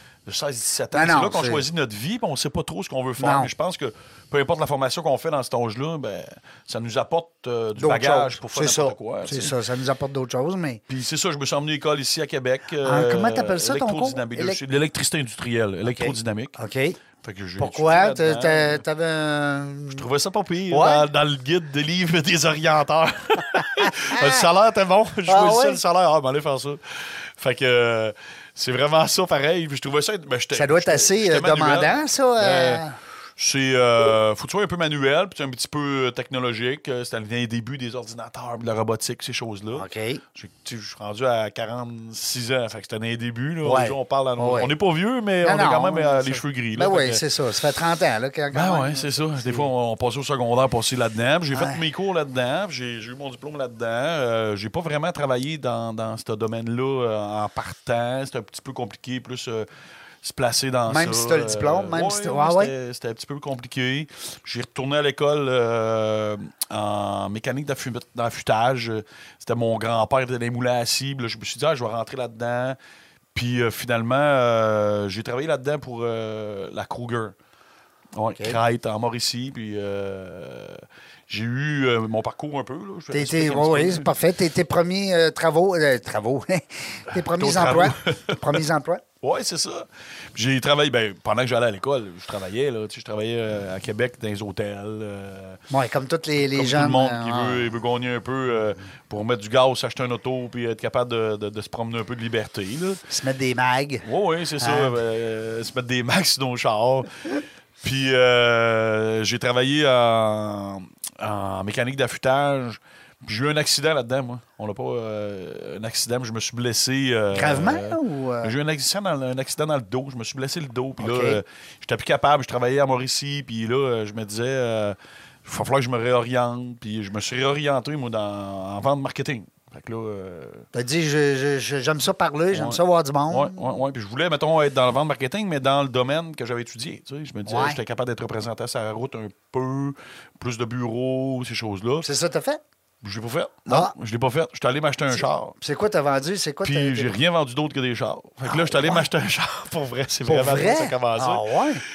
de 16-17 ans. Ben c'est non, là qu'on c'est- choisit notre vie, puis on sait pas trop ce qu'on veut faire. Non. Mais je pense que peu importe la formation qu'on fait dans cet âge-là, ben, ça nous apporte euh, du D'autres bagage choses. pour faire C'est ça. n'importe quoi. tu C'est sais. ça. Ça nous apporte d'autres choses, mais. Puis c'est ça, je me suis emmené à l'école ici à Québec. Ah, comment t'appelles ça, ton cours? électrodynamique. Élec- C'est de L'électricité industrielle, électrodynamique. OK. Fait que j'ai Pourquoi? étudié T'as- là-dedans. euh, t'as- T'avais un. Je trouvais ça pas pire Ouais. dans, dans le guide des livres des orienteurs. le salaire était bon. Je Ah choisissais ouais? le salaire. Ah, ben allez faire ça. Fait que euh, c'est vraiment ça pareil. Puis je trouvais ça. ben, j'étais- Ça doit être j'étais- assez euh, j'étais manuel. demandant, ça. euh, Ben, c'est. euh, faut que tu sois un peu manuel, puis un petit peu euh, technologique. Euh, C'était les débuts des ordinateurs, de la robotique, ces choses-là. OK. J'ai- tu sais, Je suis rendu à 46 ans. Fait que c'était dans les débuts. Là, Ouais. Aujourd'hui, on parle à nos- Ouais. On n'est pas vieux, mais Non, on a quand non, même euh, c'est les ça. cheveux gris. là. Ben Fait oui, que- c'est ça. Ça fait 30 ans, là, quand ben quand ouais, même. c'est ça. Des fois, on, on passait au secondaire, passait là-dedans. Puis J'ai Ouais. fait mes cours là-dedans, puis j'ai j'ai eu mon diplôme là-dedans. Euh, j'ai pas vraiment travaillé dans, dans ce domaine-là euh, en partant. C'était un petit peu compliqué, plus euh, se placer dans ça. Même si t'as le diplôme, même ouais, si t'as- ouais, ah ouais? c'était- C'était un petit peu compliqué. J'ai retourné à l'école euh, en mécanique d'affu- d'affûtage. C'était mon grand-père qui était moulins à cible. Je me suis dit, ah, je vais rentrer là-dedans. Puis euh, finalement, euh, j'ai travaillé là-dedans pour euh, la Kruger. Ouais, Crête, en Mauricie. Puis euh, j'ai eu euh, mon parcours un peu. Là, Je vais T'as été- expliquer ouais, un petit ouais, peu. c'est parfait. Tes, tes premiers euh, travaux, euh, travaux, tes premiers D'autres emplois, travaux. tes premiers emplois. Oui, c'est ça. J'ai travaillé, ben, pendant que j'allais à l'école, je travaillais, là, tu sais, je travaillais euh, à Québec dans les hôtels. euh, Ouais, comme tous les, les comme jeunes. tout le monde euh, qui en- veut, il veut gagner un peu euh, pour mettre du gaz, s'acheter un auto, puis être capable de, de- de se promener un peu de liberté. Là. se mettre des mags. Oui, oui, c'est ça. Ah. euh, se mettre des max dans nos chars. Puis euh, j'ai travaillé en, en mécanique d'affûtage. Puis J'ai eu un accident là-dedans, moi. On n'a pas euh, un accident, mais je me suis blessé. euh, Gravement, euh, là, ou, euh? J'ai eu un accident, dans, le- un accident dans le dos. Je me suis blessé le dos. Puis OK. là, euh, j'étais plus capable. Je travaillais à Mauricie. Puis là, euh, je me disais, euh, il va falloir que je me réoriente. Puis je me suis réorienté, moi, dans, en vente marketing. Fait que là, euh, T'as dit, je- je- je- j'aime ça parler, j'aime Ouais. ça voir du oui, monde. oui, oui. Puis je voulais, mettons, être dans le vente marketing, mais dans le domaine que j'avais étudié. Tu sais, je me disais, Ouais. j'étais capable d'être représentant sur la route un peu, plus de bureaux, ces choses-là. C'est ça que t'as fait? Je l'ai pas fait. Non, Ah. je l'ai pas fait. Je suis allé m'acheter un char. C'est quoi t'as vendu? C'est quoi t'as- Puis j'ai rien vendu d'autre que des chars. Fait que là, je suis allé m'acheter un char pour vrai. C'est Ah, Pour vraiment vrai? vrai? ça commence. Ah ouais?